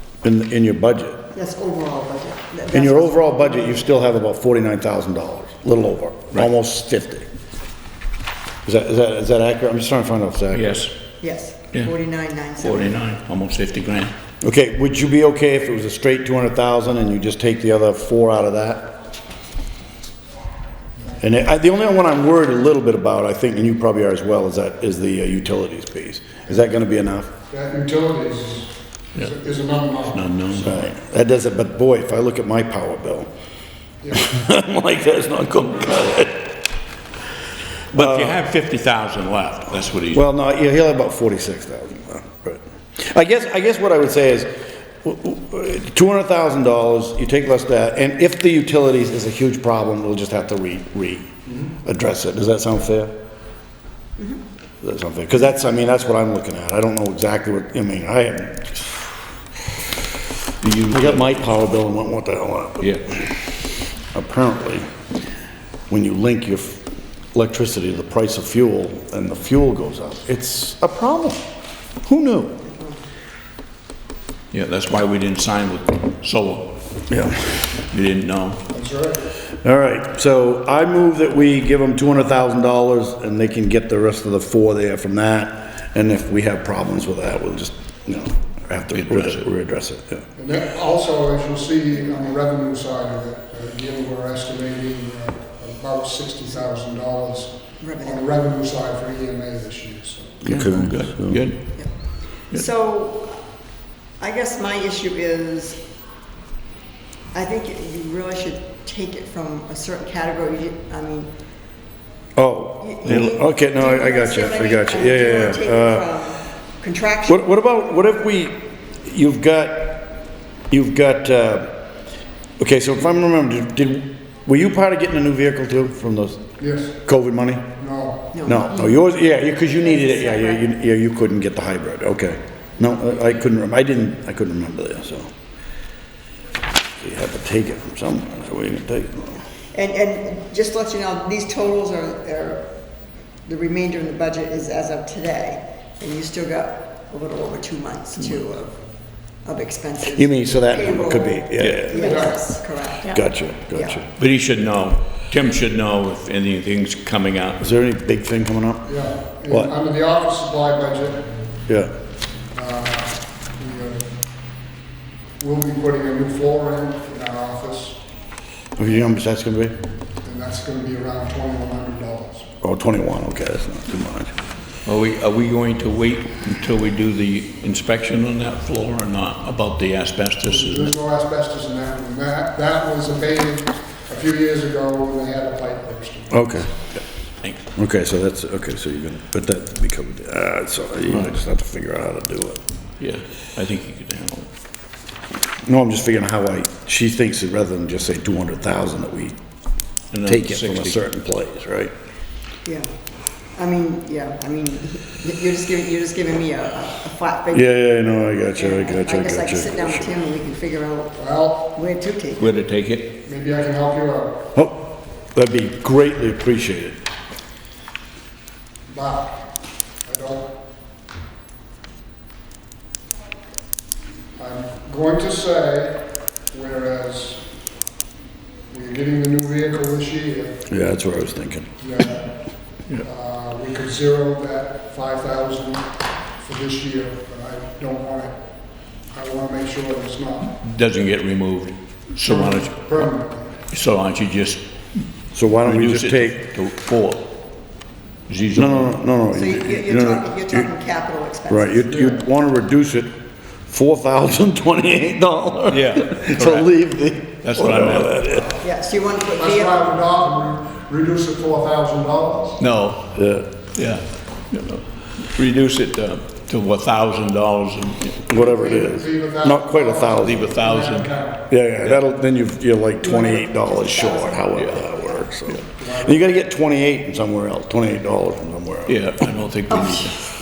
in, in your budget. That's overall budget. In your overall budget, you still have about $49,000, a little over, almost 50. Is that, is that, is that accurate? I'm just trying to find out if it's accurate. Yes, Yes, Yeah. forty-nine, nine seventy. 49, almost 50 grand. Okay, would you be okay if it was a straight 200,000 and you just take the other four out of that? And I, the only one I'm worried a little bit about, I think, and you probably are as well, is that, is the uh, utilities piece. Is that gonna be enough? That utilities is- Yeah. is another number. No, no, Right, that does it, but boy, if I look at my power bill, I'm like, that's not Uh, gonna cut it. but you have 50,000 left, that's what he's, Well, no, yeah, he'll have about forty-six thousand. I guess, I guess what I would say is, two hundred thousand dollars, you take less that, and if the utilities is a huge problem, we'll just have to re, re, address it. Does that sound fair? Does that sound fair? Because that's, I mean, that's what I'm looking at. I don't know exactly what, I mean, I haven't. I got my power bill and went, what the hell, happened?" yeah, apparently, when you link your f- electricity to the price of fuel and the fuel goes up, it's a problem. Who knew? yeah, that's why we didn't sign with solar. Yeah. We didn't know. That's right. All right, so I move that we give them $200,000 and they can get the rest of the four there from that. And if we have problems with that, we'll just, you know, have to Readdress it. readdress it, yeah. And that also, as you'll see on the revenue side of it, again, we're estimating uh, about sixty thousand dollars on the revenue side for EMA this year, so. Okay, Good, so- good. So, I guess my issue is, I think you really should take it from a certain category, You- I mean. Oh, you- you need- okay, no, I I got you, I got you, yeah, Do yeah, wanna yeah. take it Uh, from Contraction, What, what about, what if we, you've got, you've got, uh, okay, so if I'm remembering, did, were you part of getting a new vehicle too from those Yes, COVID money? no, No, no, yours, yeah, because you needed it, yeah, yeah, you, yeah, you couldn't get the hybrid, okay. No, I- I couldn't, rem- I didn't, I couldn't remember that, so. So You had to take it from somewhere, so where you gonna take it from? and, and just to let you know, these totals are, are, the remainder in the budget is as of today, and you still got a little over two months too of, of expenses. Mm. You mean, so that number could be, yeah, yeah, yeah. Yes, correct. gotcha, gotcha. But he should know, Tim should know if anything's coming out. Is there any big thing coming up? yeah. And What? Under the office supply budget, Yeah, uh, we, uh, we'll be putting a new floor in, in our office, Okay, you know how much that's gonna be? and that's gonna be around twenty-one hundred dollars. Oh, 21, okay, that's not too much. Are we, are we going to wait until we do the inspection on that floor or not, about the asbestos? There's no asbestos in that room. That, that was abated a few years ago when they had a pipe burst. Okay, Thanks. okay, so that's, okay, so you're gonna, but that becomes, uh, so you just have to figure out how to do it. Yeah, I think he could handle it. No, I'm just figuring how I, she thinks that rather than just say 200,000, that we And then take it from a 60. certain place, right? Yeah, I mean, yeah, I mean, you're just giving, you're just giving me a, a flat figure. Yeah, yeah, no, I got you, I And got you, I guess I got can sit down with you. Tim and we can figure out Well, where to take it. Where to take it? maybe I can help you out. Oh, that'd be greatly appreciated. Bob, I don't. I'm going to say, whereas we're getting the new vehicle this year, Yeah, that's what I was thinking. that, uh, we could zero that five thousand for this year, but I don't want it. I wanna make sure it's not Doesn't get removed. So why don't you, permanent. so why don't you just So why don't we reduce just take, it to four? Zero. no, no, no, no. So you- you're, you're no, no, talking, you're you- talking capital expenses. Right, you'd, you'd wanna reduce it $4,028. Yeah, To correct. leave the. That's what I meant. whatever that is. Yeah, so you want to put That's vehicle, five hundred dollars, reduce it four thousand dollars. No, Yeah, yeah. you know, Reduce it uh, to a thousand dollars and whatever it is. Not quite a thousand. leave a thousand. Yeah, yeah, that'll, then you, you're like twenty-eight dollars short, however that works, so. And you gotta get twenty-eight from somewhere else, twenty-eight dollars from somewhere else. Yeah, I don't think we need that.